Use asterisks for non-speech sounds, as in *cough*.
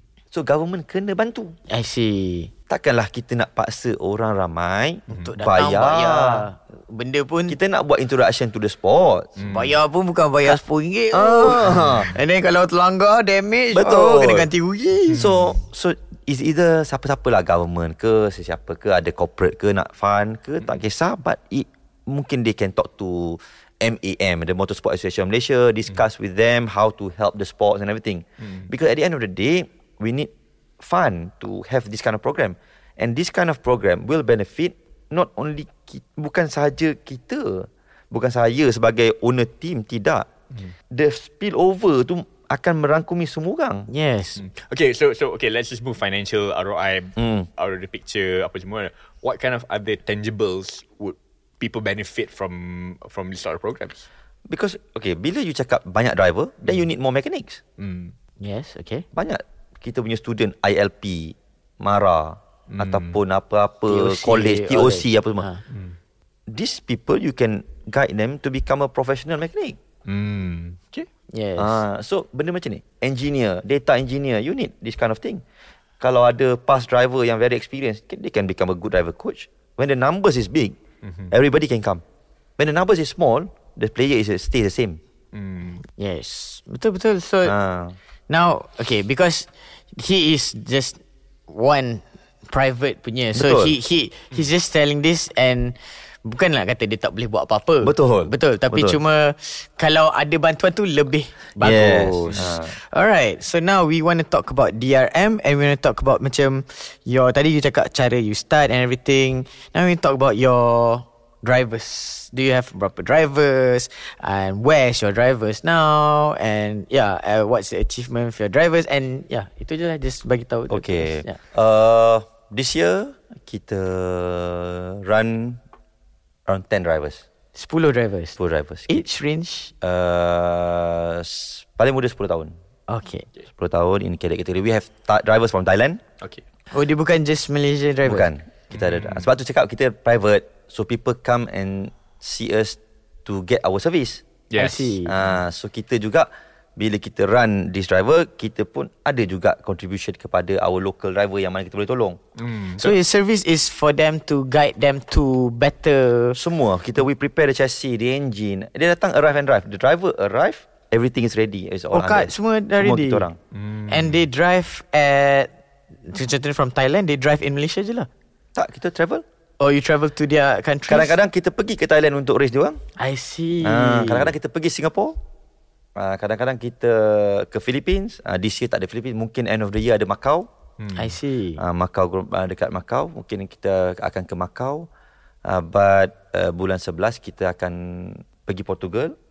so government kena bantu I see. takkanlah kita nak paksa orang ramai Untuk datang bayar. ya. bayar. Benda pun kita nak buat introduction to the sport Hmm. Bayar pun bukan bayar RM10 Ah. *laughs* And then kalau terlanggar Damage Betul. oh, Kena ganti rugi So so is either siapa-siapa lah government ke sesiapa ke ada corporate ke nak fund ke tak kisah but it mungkin they can talk to MAM the Motorsport Association of Malaysia discuss with them how to help the sports and everything because at the end of the day we need fund to have this kind of program and this kind of program will benefit not only ki- bukan sahaja kita bukan saya sebagai owner team tidak the spillover tu akan merangkumi semua orang Yes Okay, so so okay, let's just move financial ROI Hmm. out of the picture. Apa semua? What kind of other tangibles would people benefit from from this sort of programs? Because okay, bila you cakap banyak driver, then you need more mechanics. Hmm. Yes okay Banyak kita punya student ILP, MARA Hmm. ataupun apa-apa TOC, college all TOC that. apa semua. Ha. These people you can guide them to become a professional mechanic. Hmm. Okay. Yes Ah, so benda macam ni, engineer, data engineer, you need this kind of thing. Kalau ada past driver yang very experienced, can- they can become a good driver coach. When the numbers is big, Mm-hmm. everybody can come. When the numbers is small, the player is stay the same. Hmm. Yes Betul-betul So Ah. Now Okay because He is just One Private punya So Betul. he he He's just telling this and Bukan nak kata dia tak boleh buat apa-apa Betul. Betul Tapi Betul. cuma Kalau ada bantuan tu Lebih bagus Ah. Yes. Ha. Alright So now we want to talk about DRM And we want to talk about macam Your Tadi you cakap cara you start and everything Now we talk about your Drivers Do you have berapa drivers And where's your drivers now And yeah uh, What's the achievement for your drivers And yeah Itu je lah Just bagi tahu the Okay. things. yeah. Uh, this year kita run around 10 drivers, 10 drivers 10 drivers. Each range Uh, s- paling muda 10 tahun. Okay 10 tahun in cadet category. We have ta- drivers from Thailand. Okay. Oh dia bukan just Malaysian driver Bukan. Kita ada sebab tu cakap kita private so people come and see us to get our service. Yes. I Yes. see Ah, so kita juga bila kita run this driver, kita pun ada juga contribution kepada our local driver yang mana kita boleh tolong. Hmm. So your service is for them to guide them to better Semua Kita we prepare the chassis The engine Dia datang arrive and drive The driver arrive Everything is ready It's all Oh kat under- semua dah ready Semua kita orang And they drive at Contohnya from Thailand They drive in Malaysia je lah Tak kita travel Or you travel to their countries Kadang-kadang kita pergi ke Thailand Untuk race dia orang I see Ah, Kadang-kadang kita pergi Singapore Ah, Kadang-kadang kita Ke Philippines Ah, This year tak ada Philippines Mungkin end of the year Ada Macau I see Ah, Macau group ah, Dekat Macau Mungkin kita akan ke Macau Ah, But ah, Bulan 11 Kita akan Pergi Portugal